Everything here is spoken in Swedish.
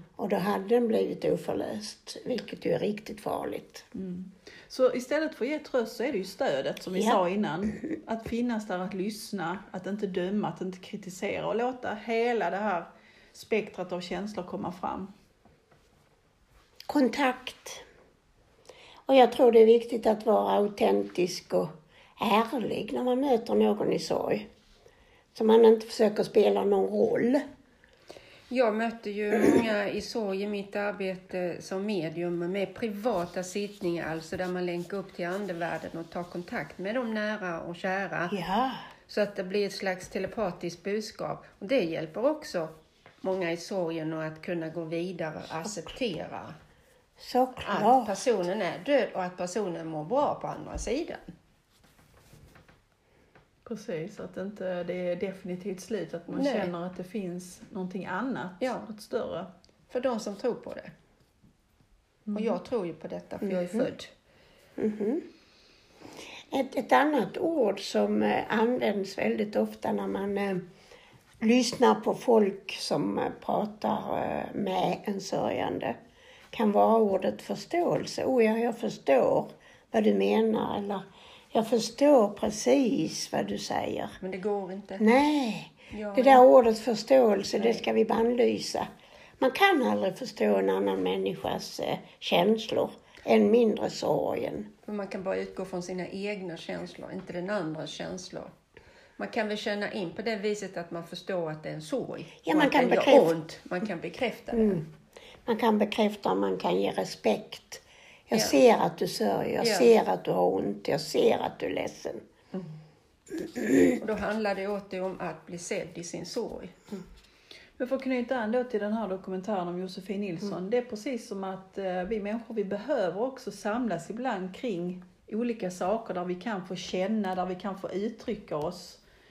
Och då hade den blivit oförlöst, vilket ju är riktigt farligt. Så istället för att ge tröst så är det ju stödet som vi Ja. sa innan. Att finnas där, att lyssna, att inte döma, att inte kritisera och låta hela det här spektrat av känslor komma fram. Kontakt. Och jag tror det är viktigt att vara autentisk och ärlig när man möter någon i sorg. Så man inte försöker spela någon roll. Jag möter ju många i sorg i mitt arbete som medium med privata sittningar, alltså där man länkar upp till andevärlden och tar kontakt med de nära och kära. Ja, Så att det blir ett slags telepatiskt budskap. Och det hjälper också många i sorgen och att kunna gå vidare och acceptera att såklart. personen är död och att personen mår bra på andra sidan. Precis, att inte det är definitivt slut, att man Nej. känner att det finns någonting annat, Ja. något större. För de som tror på det. Och jag tror ju på detta för jag är född. Ett, ett annat ord som eh, används väldigt ofta när man eh, lyssnar på folk som eh, pratar eh, med en sörjande kan vara ordet förståelse. Oh ja, jag förstår vad du menar eller jag förstår precis vad du säger. Men det går inte. Nej, Ja, det där ordet förståelse, det ska vi bannlysa. Man kan aldrig förstå en annan människas eh, känslor, än mindre sorgen. För man kan bara utgå från sina egna känslor, inte den andras känslor. Man kan väl känna in på det viset att man förstår att det är en sorg. Ja, man att kan gör bekräfta- ont. Man kan bekräfta det. Mm. Man kan bekräfta och man kan ge respekt. Jag Ja. ser att du sörjer, jag Ja. ser att du har ont, jag ser att du är ledsen. Och då handlar det åter om att bli sedd i sin sorg. Men för att knyta an då till den här dokumentären om Josefin Nilsson. Mm. Det är precis som att eh, vi människor, vi behöver också samlas ibland kring olika saker där vi kan få känna, där vi kan få uttrycka oss.